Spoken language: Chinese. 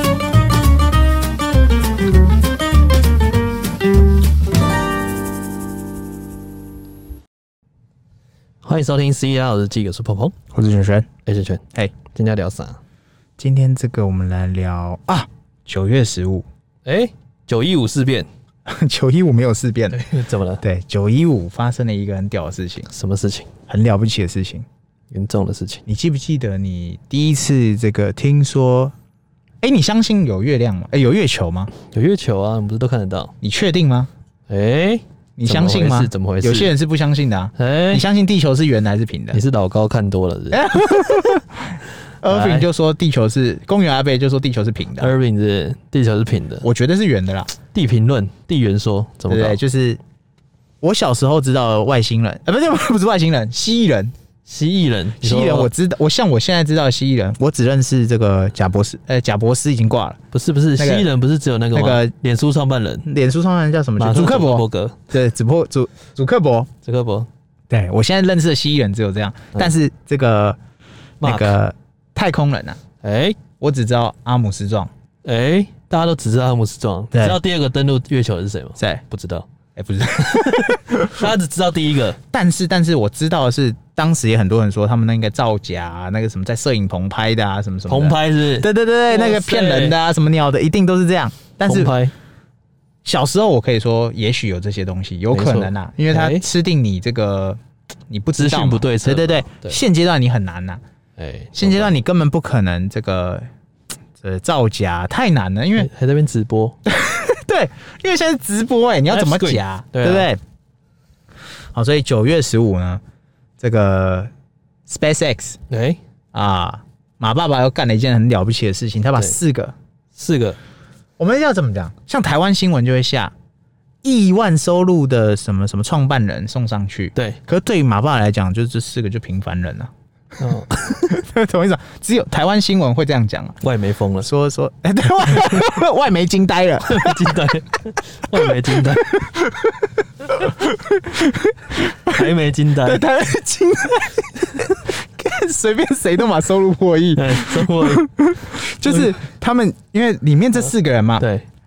欢迎收听 CL 的记者是鹏鹏，我是璇璇。哎，圈圈，嘿，今天要聊啥？今天这个我们来聊啊，九月十五，哎、九一五事变 九一五没有事变， 怎么了？对，九一五发生了一个很屌的事情，什么事情？很了不起的事情。严重的事情？你记不记得你第一次这个听说？哎、你相信有月亮吗？哎、有月球吗？有月球啊，我们不是都看得到？你确定吗？哎、你相信吗？怎么回事？有些人是不相信的啊。哎、你相信地球是圆的还是平的你？是老高看多了是不是哎阿来炳就说地球是，公园阿贝就说地球是平的啊。 ，Irving 是地球是平的，我觉得是圆的啦，地平论、地缘说怎对么不搞对？？就是我小时候知道的外星人，啊、不是不是外星人，蜥蜴人，蜥蜴人，你蜥说蜴人我知道，我像我现在知道的蜥蜴人，我只认识这个贾博士，呃，贾博士已经挂了，不是不是蜥那个蜴人，不是只有那个吗那个脸书创办人脸书上人叫什么马？祖斯克伯，格，对，祖克祖祖克伯，祖克伯，对我现在认识的蜥蜴人只有这样，嗯但是这个 Mark 那个太空人啊，哎我只知道阿姆斯壮，哎，大家都只知道阿姆斯壮，你对知道第二个登陆月球的是谁吗？谁？不知道，哎，不是，大家只知道第一个， 但是但是我知道的是，当时也很多人说他们那个造假、啊，那个什么在摄影棚拍的啊，什么什么的红，拍是不对对对对，哇塞那个骗人的啊，什么鸟的，一定都是这样。但是？红是拍小时候我可以说，也许有这些东西，有可能啊，因为他哎吃定你这个你不知资道讯嘛不对称对对嘛对，对现阶段你很难呐、哎，现阶段你根本不可能这个呃造假太难了，因为哎还还在那边直播， 对，因为现在直播哎、你要怎么 Live screen，假，对啊不对？好，所以九月十五呢，这个 SpaceX 哎，啊，马爸爸又干了一件很了不起的事情，他把对四个四个我们要怎么讲？像台湾新闻就会下亿万收入的什么什么创办人送上去，对，可是对于马爸来讲，就是这四个就平凡人了、嗯，啊， 同意思啊？只有台湾新闻会这样讲啊，外媒疯了，说说， 哎、对外外媒惊呆 了，惊呆，外媒惊呆，还没惊呆对，，台湾惊呆， 看随便谁都把收入破亿，哎，中国就是他们，因为里面这四个人嘛，对，